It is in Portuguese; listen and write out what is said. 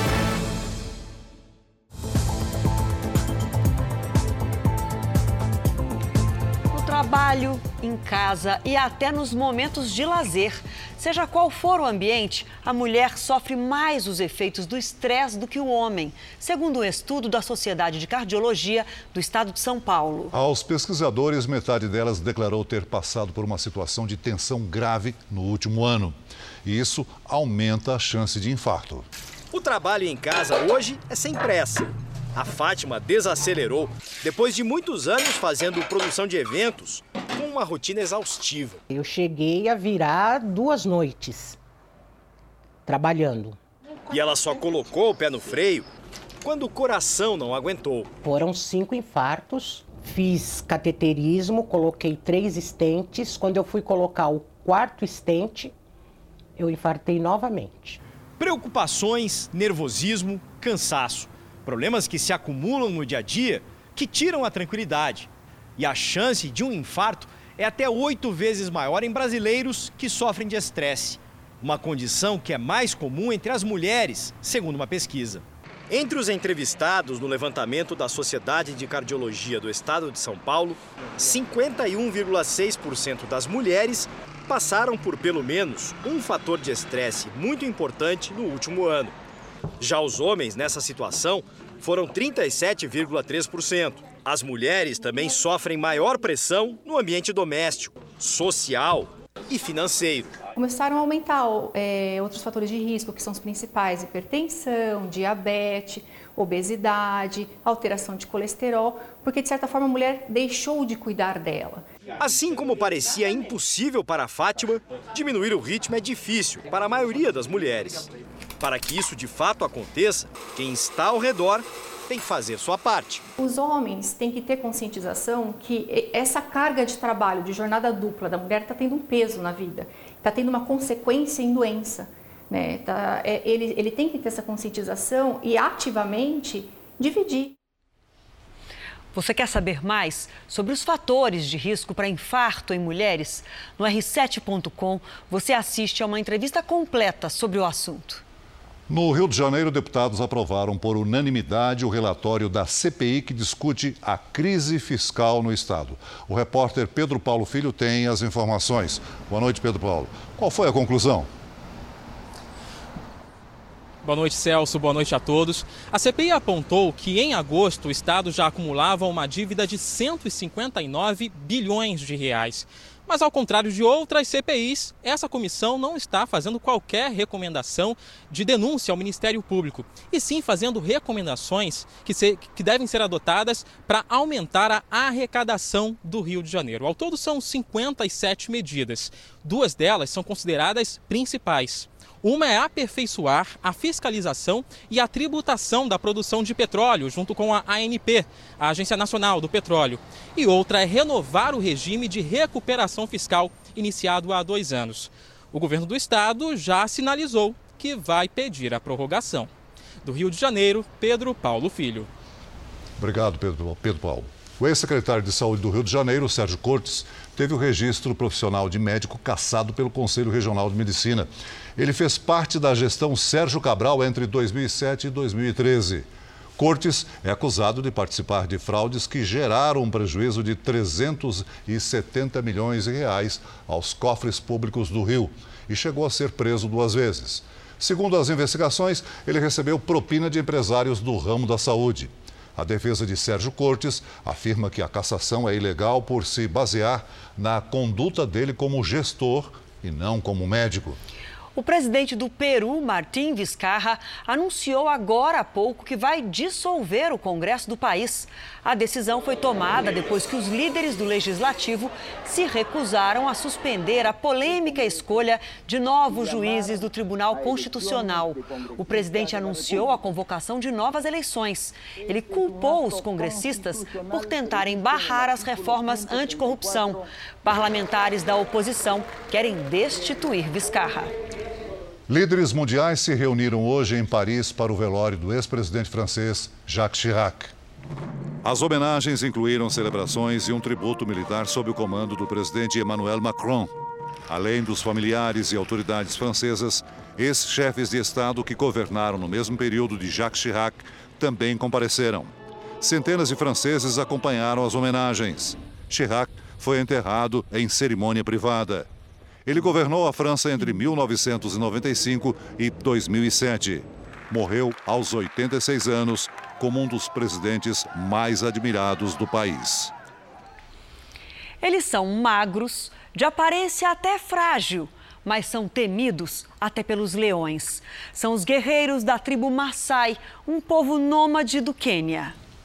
Trabalho, em casa e até nos momentos de lazer. Seja qual for o ambiente, a mulher sofre mais os efeitos do estresse do que o homem, segundo um estudo da Sociedade de Cardiologia do Estado de São Paulo. Aos pesquisadores, metade delas declarou ter passado por uma situação de tensão grave no último ano. E isso aumenta a chance de infarto. O trabalho em casa hoje é sem pressa. A Fátima desacelerou depois de muitos anos fazendo produção de eventos com uma rotina exaustiva. Eu cheguei a virar duas noites trabalhando. E ela só colocou o pé no freio quando o coração não aguentou. Foram cinco infartos. Fiz cateterismo, coloquei três estentes. Quando eu fui colocar o quarto estente, eu infartei novamente. Preocupações, nervosismo, cansaço. Problemas que se acumulam no dia a dia que tiram a tranquilidade. E a chance de um infarto é até oito vezes maior em brasileiros que sofrem de estresse. Uma condição que é mais comum entre as mulheres, segundo uma pesquisa. Entre os entrevistados no levantamento da Sociedade de Cardiologia do Estado de São Paulo, 51,6% das mulheres passaram por pelo menos um fator de estresse muito importante no último ano. Já os homens nessa situação foram 37,3%. As mulheres também sofrem maior pressão no ambiente doméstico, social e financeiro. Começaram a aumentar é, outros fatores de risco, que são os principais: hipertensão, diabetes, obesidade, alteração de colesterol, porque de certa forma a mulher deixou de cuidar dela. Assim como parecia impossível para a Fátima, diminuir o ritmo é difícil para a maioria das mulheres. Para que isso de fato aconteça, quem está ao redor tem que fazer sua parte. Os homens têm que ter conscientização que essa carga de trabalho, de jornada dupla da mulher está tendo um peso na vida, está tendo uma consequência em doença. Né? Tá, é, ele, ele tem que ter essa conscientização e ativamente dividir. Você quer saber mais sobre os fatores de risco para infarto em mulheres? No r7.com você assiste a uma entrevista completa sobre o assunto. No Rio de Janeiro, deputados aprovaram por unanimidade o relatório da CPI que discute a crise fiscal no Estado. O repórter Pedro Paulo Filho tem as informações. Boa noite, Pedro Paulo. Qual foi a conclusão? Boa noite, Celso. Boa noite a todos. A CPI apontou que em agosto o Estado já acumulava uma dívida de 159 bilhões de reais. Mas, ao contrário de outras CPIs, essa comissão não está fazendo qualquer recomendação de denúncia ao Ministério Público, e sim fazendo recomendações que, se, que devem ser adotadas para aumentar a arrecadação do Rio de Janeiro. Ao todo, são 57 medidas. Duas delas são consideradas principais. Uma é aperfeiçoar a fiscalização e a tributação da produção de petróleo, junto com a ANP, a Agência Nacional do Petróleo. E outra é renovar o regime de recuperação fiscal iniciado há dois anos. O governo do estado já sinalizou que vai pedir a prorrogação. Do Rio de Janeiro, Pedro Paulo Filho. Obrigado, Pedro, Pedro Paulo. O ex-secretário de Saúde do Rio de Janeiro, Sérgio Cortes, teve o registro profissional de médico cassado pelo Conselho Regional de Medicina. Ele fez parte da gestão Sérgio Cabral entre 2007 e 2013. Cortes é acusado de participar de fraudes que geraram um prejuízo de 370 milhões de reais aos cofres públicos do Rio e chegou a ser preso duas vezes. Segundo as investigações, ele recebeu propina de empresários do ramo da saúde. A defesa de Sérgio Cortes afirma que a cassação é ilegal por se basear na conduta dele como gestor e não como médico. O presidente do Peru, Martim Vizcarra, anunciou agora há pouco que vai dissolver o Congresso do país. A decisão foi tomada depois que os líderes do legislativo se recusaram a suspender a polêmica escolha de novos juízes do Tribunal Constitucional. O presidente anunciou a convocação de novas eleições. Ele culpou os congressistas por tentarem barrar as reformas anticorrupção. Parlamentares da oposição querem destituir Vizcarra. Líderes mundiais se reuniram hoje em Paris para o velório do ex-presidente francês Jacques Chirac. As homenagens incluíram celebrações e um tributo militar sob o comando do presidente Emmanuel Macron. Além dos familiares e autoridades francesas, ex-chefes de Estado que governaram no mesmo período de Jacques Chirac também compareceram. Centenas de franceses acompanharam as homenagens. Chirac foi enterrado em cerimônia privada. Ele governou a França entre 1995 e 2007. Morreu aos 86 anos como um dos presidentes mais admirados do país. Eles são magros, de aparência até frágil, mas são temidos até pelos leões. São os guerreiros da tribo Maasai, um povo nômade do Quênia.